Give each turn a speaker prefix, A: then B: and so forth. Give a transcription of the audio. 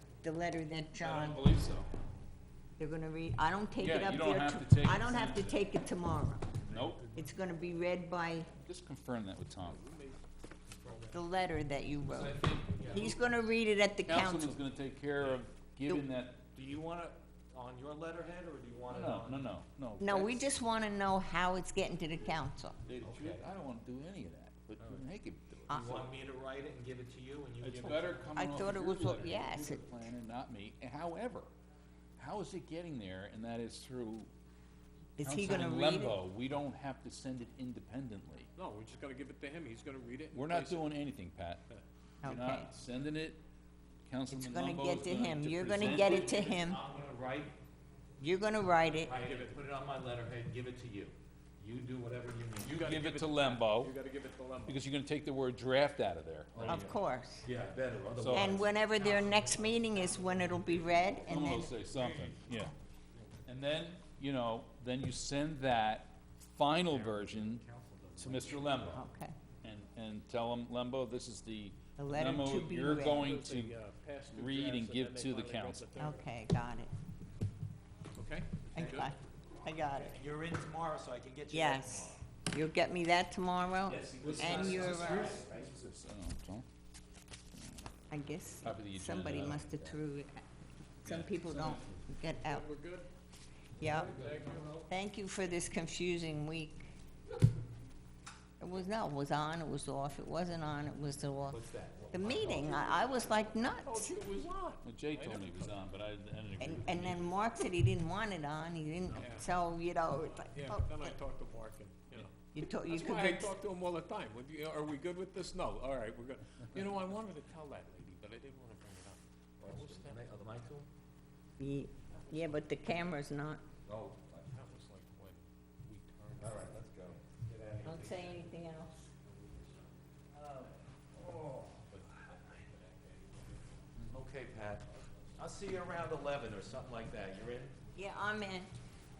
A: The letter that
B: I
A: John,
B: don't believe so.
A: they're gonna read, I don't take it
B: Yeah,
A: up
B: you don't
A: there,
B: have
A: to-
B: to take
A: I
B: it
A: don't have to
B: seriously.
A: take it tomorrow.
B: Nope.
A: It's gonna be read by
B: Just confirm that with Tom.
A: the letter that you wrote.
B: I think
A: He's gonna read it at the council.
B: Councilman's gonna take care of giving that,
C: Do you want it on your letterhead, or do you want it
B: no,
C: on?
B: no, no, no.
A: No, we
B: that's
A: just wanna know how it's getting to the council.
B: dated truth. I don't wanna do any of that, but they could do it.
A: Uh,
C: You want me to write it and give it to you, and you
B: It's
C: give it?
B: better coming
A: I
B: off
A: thought
B: of
A: it
B: your
A: was what-
B: letter,
A: yes,
B: you're the
A: it-
B: planner, not me. However, how is it getting there, and that is through
A: Is he gonna
B: Councilman
A: read it?
B: Lembo. We don't have to send it independently.
D: No, we just gotta give it to him, he's gonna read it. and
B: We're not
D: place it.
B: doing anything, Pat. We're
A: Okay.
B: not sending it.
A: It's
B: Councilman
A: gonna
B: Lembo
A: get
B: is
A: to
B: going
A: him.
B: to
A: You're gonna
B: present
A: get
B: it.
A: it to him.
C: I'm gonna write,
A: You're gonna write it.
C: write it, put it on my letterhead, give it to you. You do whatever you need.
B: You
D: gotta
B: give
D: give
B: it
D: it
B: to Lembo,
D: You gotta give it to Lemon.
B: because you're gonna take the word draft out of there.
A: Of course.
C: Yeah, better,
B: So-
A: And whenever their next meeting is, when it'll be read, and
B: Someone
A: then,
B: will say something, yeah. And then, you know, then you send that final version to Mr. Lembo.
A: okay.
B: And, and tell him, Lembo, this is the
A: The letter to
B: memo
A: be
B: you're
A: read."
B: going
D: Those
B: to
D: they, uh, pass two
B: read and
D: drafts,
B: give
D: then they
B: to the
D: finally read
B: council.
D: third.
A: Okay, got it.
D: Okay?
A: I
D: good.
A: got, I got it.
C: You're in tomorrow, so I can get you that
A: Yes. You'll get me that tomorrow? And your, uh,
B: So, Tom?
A: I guess,
B: Copy the agenda.
A: somebody must have threw, it. some people don't get out.
D: We're good?
A: Yeah.
D: Thank you.
A: Thank you for this confusing week. It was, no, it was on, it was off, it wasn't on, it was off.
C: What's that?
A: The meeting, I, I was like nuts.
D: It was not.
B: Well, Jay told me it was on, but I didn't- I didn't agree
A: And,
B: with
A: and
B: him.
A: then Mark said he didn't want it on, he didn't,
D: Yeah.
A: so, you know, it's like,
D: Yeah,
A: oh,
D: then I talked to Mark and, you know.
A: you told, you
D: That's
A: could
D: why I
A: get,
D: talk to him all the time. Would you- Are we good with this? No, all right, we're good. You know, I wanted to tell that lady, but I didn't wanna bring it up. What was that?
C: Am I cool?
A: Ye- yeah, but the camera's not.
C: Oh,
D: That was like when we turned.
C: all right, let's go. Get out of here.
A: Don't say anything else.
C: Okay, Pat, I'll see you around eleven or something like that, you're in?
A: Yeah, I'm in.